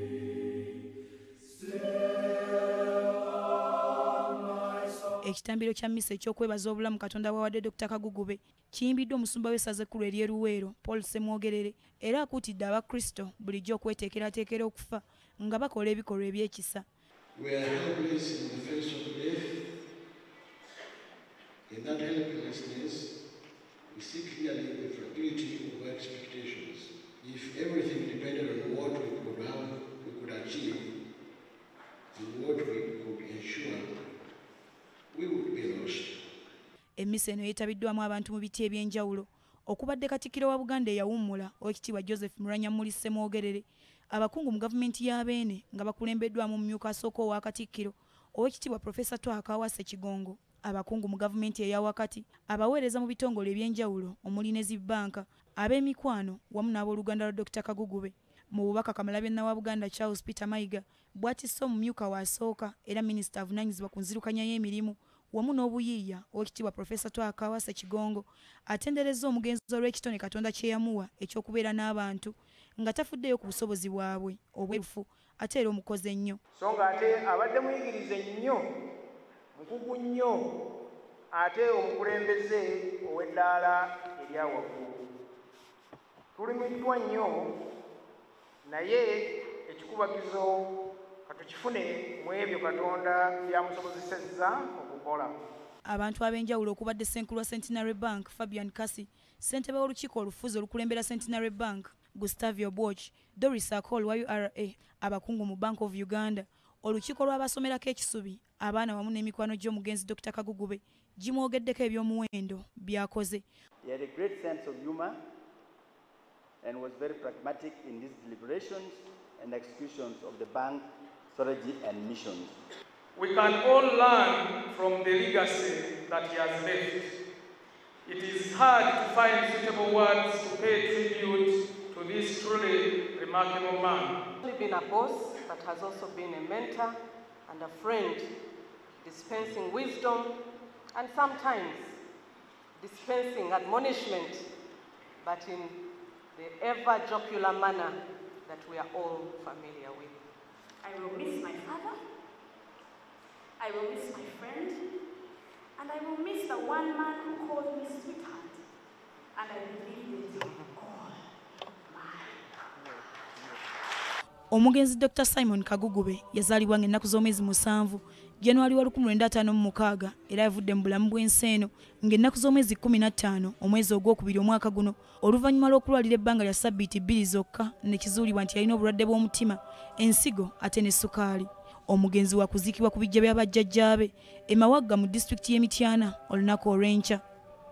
ekitambiro kya mmisa ekyokwebaza obulamu katonda bwawadde dr kagugube kiyimbiddwa omusumba w'essaza ekkulu ery'eruweero paul semwogerere era akuutidde abakristo bulijjo okweteekerateekera okufa nga bakola ebikolwa ebyekisa. In that helplessness, we see clearly the fragility of our expectations. If everything depended on what we could have, we could achieve, and what we could ensure, emmisa eno yeetabiddwamu abantu mu biti ebyenjawulo. Okubadde katikkiro wa buganda eyawummula owekitiibwa joseph mulwanyammuli ssemwogerere abakungu mu gavumenti y'abeene nga bakulembeddwamu mumyuka asooka owa katikkiro. Owekitiibwa profesa twakawase kigongo abakungu mu gavumenti eyawakati abaweereza mu bitongole ebyenjawulo omuli ne zibbanka ab'emikwano wamu n'abooluganda lwa dr kagugube. Mu bubaka kamalabyonna wa buganda charles peter mayiga bwatisse omumyuka waasooka era minisita avunaanyizibwa ku nzirukanya y'emirimu wamu n'obuyiiya owekitiibwa profesa twakawasa kigongo atenderezza omugenzi olw'ekitone katonda kye yamuwa ekyokubeera n'abantu nga tafuddeyo ku busobozi bwabwe obwerufu ate era omukozi ennyo so nga ate abadde muyigirize nnyo mukugu nnyo ate omukulembeze ow'eddaala erya waggulu tulumiddwa nnyo naye ekikubagizo katukifune mu ebyo katonda byamusobozesezza okukola. Abantu ab'enjawulo okubadde ssenkulu wa centenary bank fabian kasi ssentebe w'olukiiko olufuzi olukulembera centenary bank gustavio boch doris acol wa ura abakungu mu bank of uganda. Olukiiko lw'abasomerako ekisubi abaana wamu n'emikwano gy'omugenzi dr kagugube gimwogeddeko eby'omuwendo byakoze. He had a great sense of humor and was very pragmatic in his deliberations and executions of the bank strategy and missions. We can all learn from the legacy that he has left. It is hard to find suitable words to pay tribute to this truly remarkable man. He has been a boss, but has also been a mentor and a friend, dispensing wisdom and sometimes dispensing admonishment, but in the ever jocular manner that we are all familiar with. I will miss my father. I will miss my friend. And I will miss the one man who called me sweetheart. And I believe it all omugenzi dr. Simon kagugube yazaalibwa nga ennaku z'omwezi musanvu januwali wa 1956 era yavudde mu bulamu bw'ensi eno ng'ennaku z'omwezi 15 omwezi ogwokubiri omwaka guno oluvannyuma lw'okulwalira ebbanga lya sabbiiti bbiri zokka ne kizuulibwa nti yalina obulwadde bw'omutima ensigo ate ne sukaali. Omugenzi wa kuziikibwa ku bijja bya bajjajjaabe emawagga mu disitulikiti y'emityana olunaku olw'enkya.